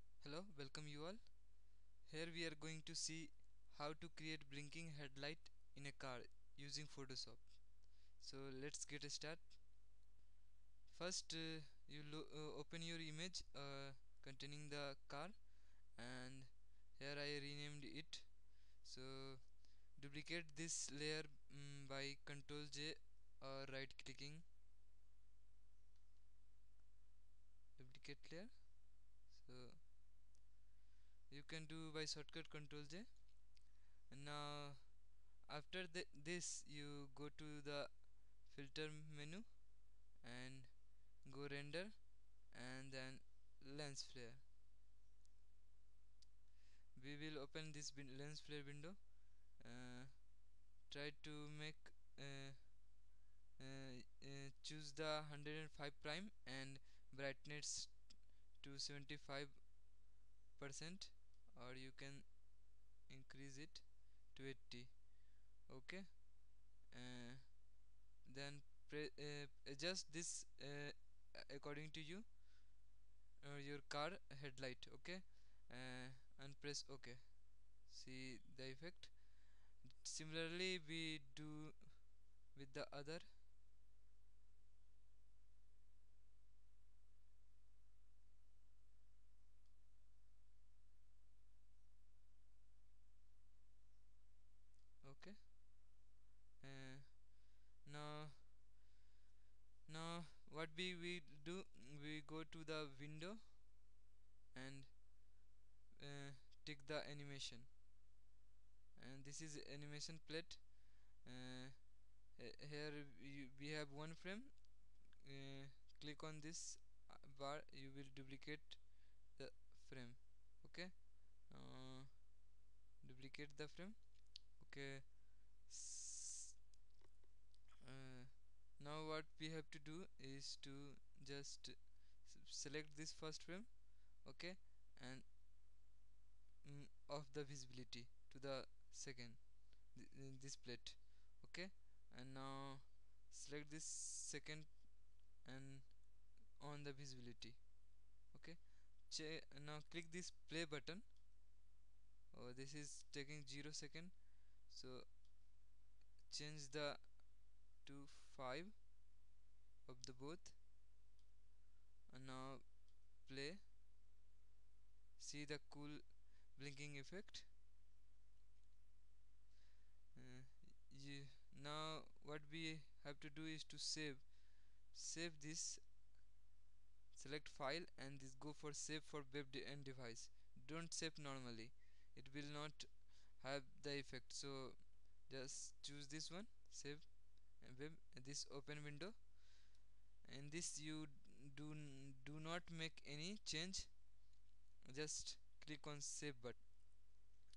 welcome you all. Here we are going to see how to create blinking headlight in a car using Photoshop. So let's get a start. First uh, you uh, open your image uh, containing the car and here I renamed it. So duplicate this layer um, by ctrl J or right clicking. Duplicate layer. So can do by shortcut control J. And now after the, this you go to the filter menu and go render and then lens flare. We will open this lens flare window uh, try to make uh, uh, uh choose the 105 prime and brightness to 75 percent or you can increase it to 80 okay? Uh, then uh, adjust this uh, according to you or your car headlight okay? Uh, and press ok see the effect? Similarly we do with the other okay uh, now now what we will do we go to the window and uh, take the animation. And this is animation plate. Uh, here we have one frame. Uh, click on this bar you will duplicate the frame. Okay? Uh, duplicate the frame. Okay uh, now what we have to do is to just select this first frame okay and mm, of the visibility to the second th this plate okay and now select this second and on the visibility okay. Ch now click this play button. Oh this is taking 0 second so change the to 5 of the both and now play. See the cool blinking effect. Uh, now what we have to do is to save. Save this. Select file and this go for save for web and device. Don't save normally. It will not have the effect. So just choose this one. Save. And web this open window and this you do do not make any change. Just click on save button.